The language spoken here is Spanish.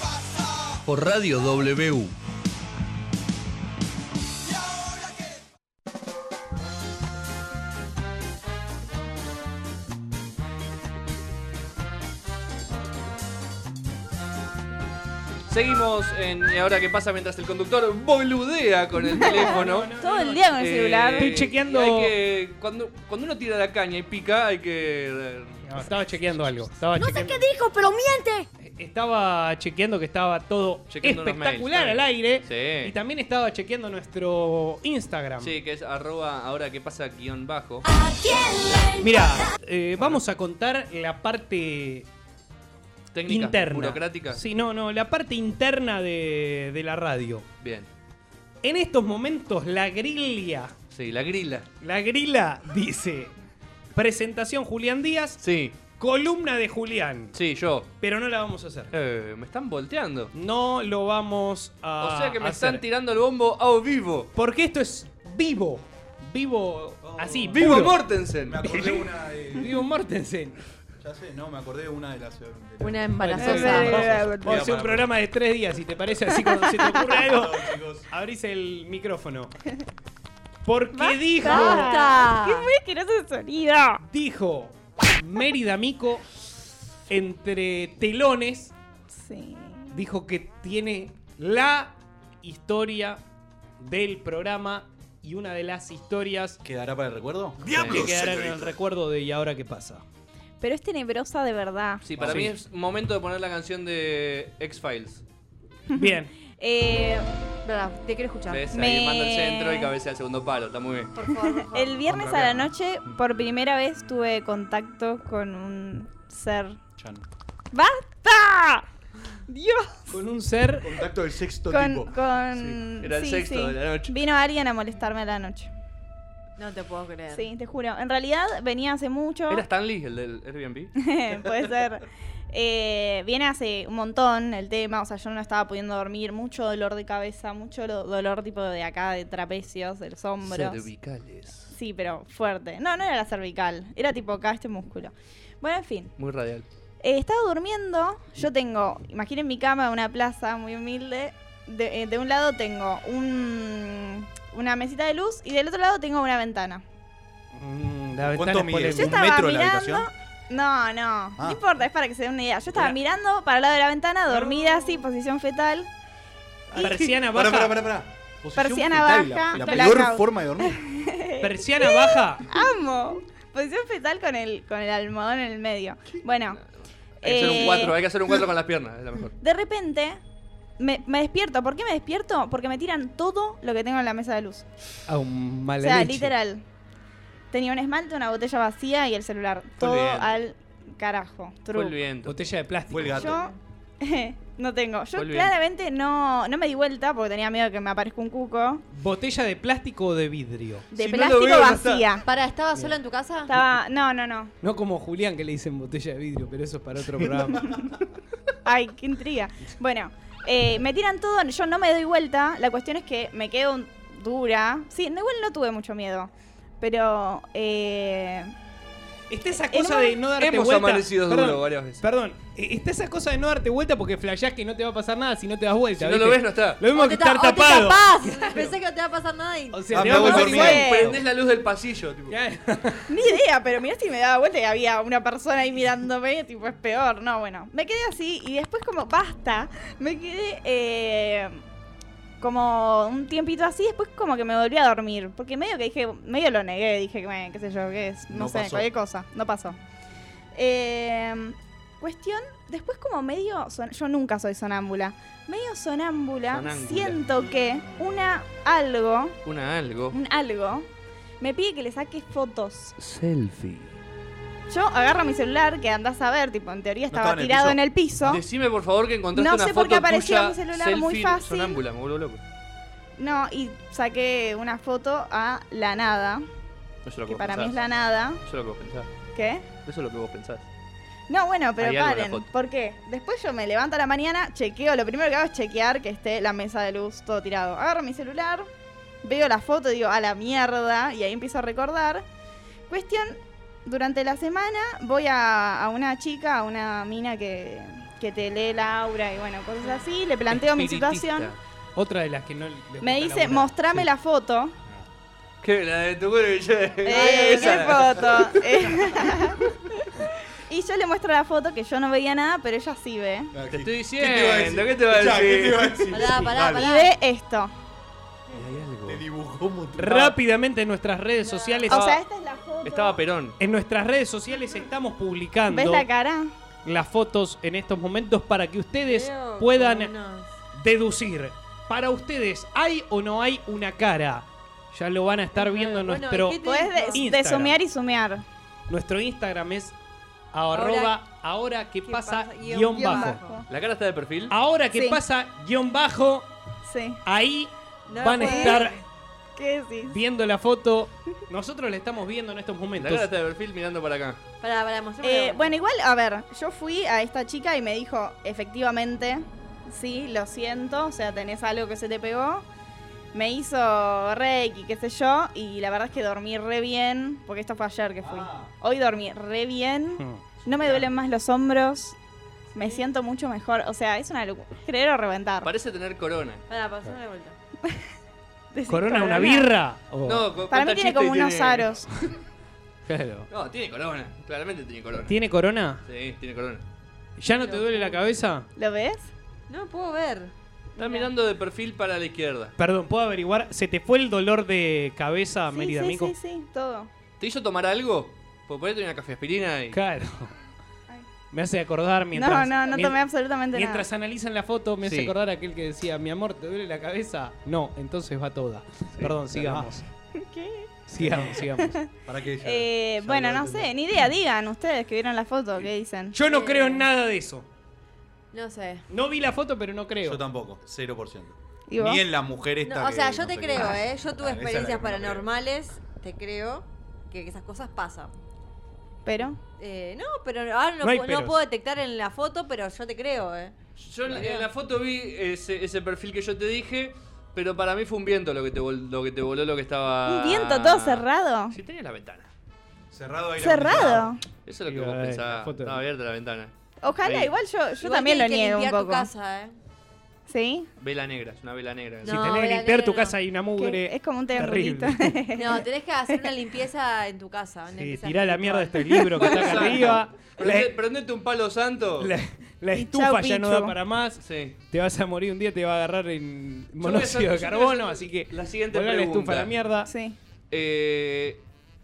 Por Radio W. Seguimos en ¿Y ahora qué pasa mientras el conductor boludea con el teléfono? Todo el día con el Eh, celular. Estoy chequeando- y hay que- cuando, cuando uno tira la caña y pica, hay que. No, estaba chequeando algo. Estaba No sé chequeando, Eh, qué dijo, pero miente. estaba chequeando que estaba todo Chequeando los mails, espectacular está al bien. aire. Sí. Y también estaba chequeando nuestro Instagram. Sí, que es arroba ahora que pasa guión bajo. Mira, eh, vamos a contar la parte Técnica interna. burocrática. Sí, no, no, la parte interna de, de la radio. Bien. En estos momentos, la grilla, Sí, la grila. la grilla dice: presentación Julián Díaz, Sí, columna de Julián. sí, yo. Pero no la vamos a hacer. Eh, me están volteando. No lo vamos a. o sea que me Ah, hacer. están tirando el bombo a vivo. Porque esto es vivo. Vivo. Así, Oh. ¡Vivo puro. Mortensen! Me acordé una de. Vivo Mortensen. Ya sé, no, me acordé de una de las. de las- Una Vamos embarazosa. a hacer Eh, un programa de tres días, si te parece, así cuando se te ocurre algo, Perdón, chicos. abrís el micrófono. Porque dijo, ¡Basta! ¡Qué muy asqueroso el sonido! dijo Mérida Mico entre telones, Sí. dijo que tiene la historia del programa y una de las historias ¿Quedará para el recuerdo? que quedará en el recuerdo de ¿Y ahora qué pasa? Pero es tenebrosa de verdad. Sí, para Sí. mí es momento de poner la canción de X-Files. Bien. Eh, bla, bla, te quiero escuchar. ¿Ves? Ahí Me- manda el centro y cabecea al segundo palo. Está muy bien. El viernes a la noche, por primera vez, tuve contacto con un ser. Chan. ¡Basta! ¡Dios! Con un ser Contacto del sexto Con, tipo. con- Sí, era el sí, sexto de sí. la noche. Vino alguien a molestarme a la noche. No te puedo creer. Sí, te juro. En realidad venía hace mucho. ¿Era Stanley, el del Airbnb? Puede ser. Eh, viene hace un montón el tema, o sea, yo no estaba pudiendo dormir, mucho dolor de cabeza, mucho lo- dolor tipo de acá, de trapecios, de los hombros. Cervicales. Sí, pero fuerte. No, no era la cervical, era tipo acá este músculo. Bueno, en fin. Muy radial. Eh, estaba durmiendo, yo tengo, imaginen mi cama, una plaza muy humilde. De, eh, de un lado tengo un- una mesita de luz y del otro lado tengo una ventana. Mm, La ventana ¿Cuánto es mide? polémica. Yo ¿Un estaba metro la mirando. habitación? no, no, Ah. no importa, es para que se den una idea. Yo estaba Mirá. mirando para el lado de la ventana, dormida así, posición fetal. Persiana Pará, baja. pará, pará, pará. Posición Persiana fetal, baja, La, la blackout. peor forma de dormir. Persiana baja. ¡Amo! Posición fetal con el, con el almohadón en el medio. Bueno, Hay que hacer un Eh, 4, hay que hacer un 4 con las piernas, es la mejor. de repente me, me despierto. ¿Por qué me despierto? Porque me tiran todo lo que tengo en la mesa de luz. A un mala o sea, leche. literal. Tenía un esmalte, una botella vacía y el celular. Todo viento. al carajo. Fue True. el viento. Botella de plástico. Fue el gato. Yo no tengo. Yo Fue el viento. claramente no, no me di vuelta porque tenía miedo que me aparezca un cuco. Botella de plástico o de vidrio. De Si no lo plástico veo, no está. vacía. Para, ¿estaba sola en tu casa? Estaba. No, no, no. No como Julián que le dicen botella de vidrio, pero eso es para otro programa. Ay, qué intriga. Bueno, eh, me tiran todo, yo no me doy vuelta. La cuestión es que me quedo un- dura. Sí, no, igual no tuve mucho miedo. Pero. eh, está esa cosa de no darte Hemos vuelta. amanecido Perdón, duro varias veces. Perdón, eh, está esa cosa de no darte vuelta porque flasheás que no te va a pasar nada si no te das Si vuelta. no lo ¿viste? ves, no está. Lo mismo O que te estar ta- o te tapado. tapás. Pensé que no te iba a pasar nada y... O sea, Ah, te me va a voy pasar dormido. igual. Prendés la luz del pasillo, tipo. Ni idea, pero mirá si me daba vuelta y había una persona ahí mirándome, tipo, es peor. No, bueno. Me quedé así y después, como, basta. Me quedé. eh, como un tiempito así, después como que me volví a dormir. Porque medio que dije, medio lo negué, dije que me- qué sé yo, qué es, no, No sé, pasó. cualquier cosa. No pasó. Eh, cuestión, después como medio, son- yo nunca soy sonámbula. Medio sonámbula, Sonámbula. siento que una algo, Una algo. un algo, me pide que le saque fotos. Selfie. Yo agarro mi celular, que andás a ver, tipo, en teoría estaba, estaba en el tirado piso. en el piso. Decime por favor que encontraste No una sé foto por qué apareció tuya mi celular muy selfie fácil. sonámbula, me vuelvo loco. No, y saqué una foto a la nada, Eso es lo que que vos para mí es pensás. la nada. Eso es lo que vos pensás. ¿Qué? Eso es lo que vos pensás. No, bueno, pero Hay algo en la paren. foto. ¿Por qué? Después yo me levanto a la mañana, chequeo, lo primero que hago es chequear que esté la mesa de luz todo tirado. Agarro mi celular, veo la foto y digo, a la mierda, y ahí empiezo a recordar. Cuestión, durante la semana voy a, a una chica, a una mina que, que te lee la aura y bueno, cosas así, le planteo mi Espiritista. situación. Otra de las que no le gusta Me dice, laburar. mostrame la foto. ¿Qué? La de tu culo y yo- Eh, esa. ¿Qué foto? Eh. y yo le muestro la foto que yo no veía nada, pero ella sí ve. Te estoy diciendo, ¿qué te va a Ya, ¿qué te decir? iba a decir? Pará, pará, Y Ah. pará. ve esto. Te dibujó mutilado. Rápidamente en nuestras redes sociales. O sea, esta es la foto. Estaba Perón. En nuestras redes sociales estamos publicando ¿Ves la cara? las fotos en estos momentos para que ustedes Creo puedan que unos- deducir. Para ustedes, ¿hay o no hay una cara? Ya lo van a estar viendo en Bueno, nuestro, ¿y qué te Podés de, digo? de Instagram. sumear y sumear. nuestro Instagram es arroba ahora que pasa guión, guión bajo. bajo. ¿La cara está de perfil? Ahora que Sí. pasa guión bajo, Sí. ahí No van a puede estar ¿Qué decís? viendo la foto. Nosotros la estamos viendo en estos La cara momentos. está de perfil mirando para acá. Pará, pará, mostrame Eh, la bueno, igual, a ver, yo fui a esta chica y me dijo, efectivamente, sí, lo siento, o sea, tenés algo que se te pegó. Me hizo reiki, qué sé yo, y la verdad es que dormí re bien, porque esto fue ayer que fui. Hoy dormí re Ah. bien, Hmm. no me duelen más los hombros, me siento mucho mejor, o sea, es una locura. Creer o reventar. Parece tener corona. Pará, pasame la vuelta. Decís, ¿Corona una birra? O- No, cu- cuenta Para mí tiene chiste como y unos aros. Claro. No, tiene corona. Claramente tiene corona. ¿Tiene corona? Sí, tiene corona. ¿Ya no te duele la cabeza? ¿Lo ves? No puedo ver. Está mirando de perfil para la izquierda. Perdón, ¿puedo averiguar? ¿Se te fue el dolor de cabeza, Sí, Mérida sí, Mico? sí, sí, todo. ¿Te hizo tomar algo? Pues ponete una café aspirina y. Claro. Ay. Me hace acordar no, mientras. no, no mien- tomé absolutamente Mientras nada. analizan la foto, me hace Sí. acordar aquel que decía: Mi amor, ¿te duele la cabeza? No, entonces va toda. Perdón, sigamos. ¿Qué? Sigamos, sigamos. Para que ella- Eh, ya bueno, lo no entendí. sé, ni idea, digan ustedes que vieron la foto, ¿qué dicen? Yo no creo en nada de eso. No sé. No vi la foto, pero no creo. Yo tampoco, 0%. ¿Y vos? Ni en la mujer No, esta o que sea, yo no te sé qué. creo, ¿eh? Yo Ah, esa tuve es la que experiencias no creo. paranormales, te creo, que esas cosas pasan. Pero, Eh, no, pero ahora no, No hay pu- no peros. puedo detectar en la foto, pero yo te creo, ¿eh? Yo en la, en la foto vi ese, ese perfil que yo te dije, pero para mí fue un viento lo que te, vol- lo que te voló, lo que estaba. ¿un viento todo cerrado? Ah. Sí, tenía la ventana. Cerrado aire Cerrado. acondicionado. Eso es Sí, lo que vos la- la pensabas. foto. Estaba abierta la ventana. Ojalá, Ahí. igual yo, yo Igual también lo tenés que niego un limpiar tu poco. casa, ¿eh? ¿Sí? Vela negra, es una vela negra. No, si tenés que mira, limpiar tu no. casa y una Que mugre. es como un terrible. triangulito. No, tenés que hacer una limpieza en tu casa. una Sí, limpieza tirá la espiritual. mierda de este libro que está acá Exacto. arriba. Prende- La, prendete un palo santo. la- la estufa ya no Pichu. da para más. Sí. Te vas a morir un día, te va a agarrar en Yo voy a hacer- monóxido de yo te voy a carbono, hacer así que. la siguiente volvé a la pregunta. estufa a la mierda. sí. Eh,